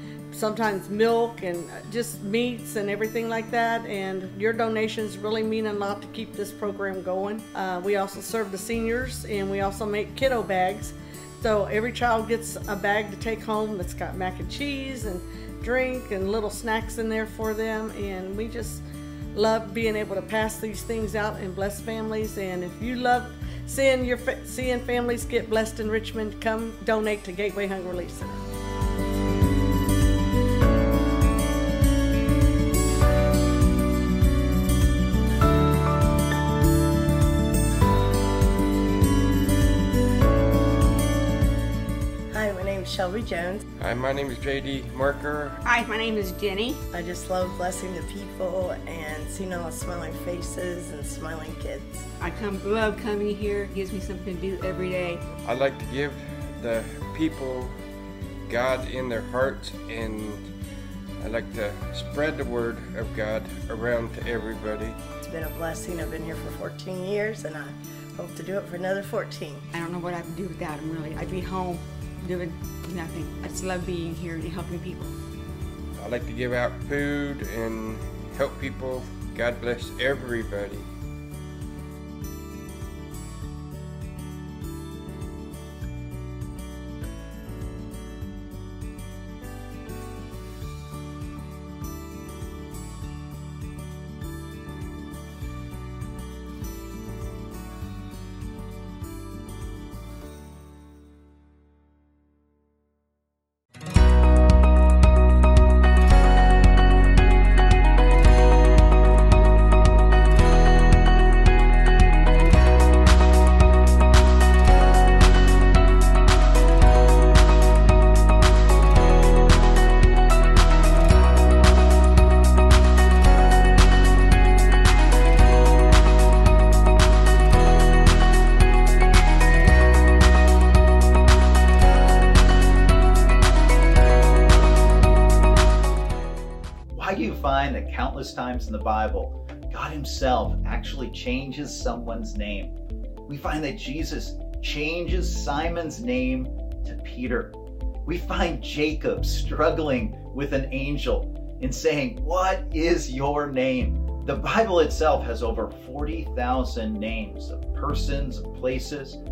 sometimes milk and just meats and everything like that. And your donations really mean a lot to keep this program going. Uh, we also serve the seniors and we also make kiddo bags so every child gets a bag to take home that's got mac and cheese and drink and little snacks in there for them. And we just love being able to pass these things out and bless families. And if you love seeing your seeing families get blessed in Richmond, come donate to Gateway Hunger Relief Center. Shelby Jones. Hi, my name is JD Marker. Hi, my name is Jenny. I just love blessing the people and seeing all the smiling faces and smiling kids. I come love coming here. It gives me something to do every day. I like to give the people God in their hearts and I like to spread the word of God around to everybody. It's been a blessing. I've been here for 14 years and I hope to do it for another 14. I don't know what I'd do without him really. I'd be home doing nothing. I just love being here and helping people. I like to give out food and help people. God bless everybody. Countless times in the Bible, God Himself actually changes someone's name. We find that Jesus changes Simon's name to Peter. We find Jacob struggling with an angel and saying, What is your name? The Bible itself has over 40,000 names of persons, of places.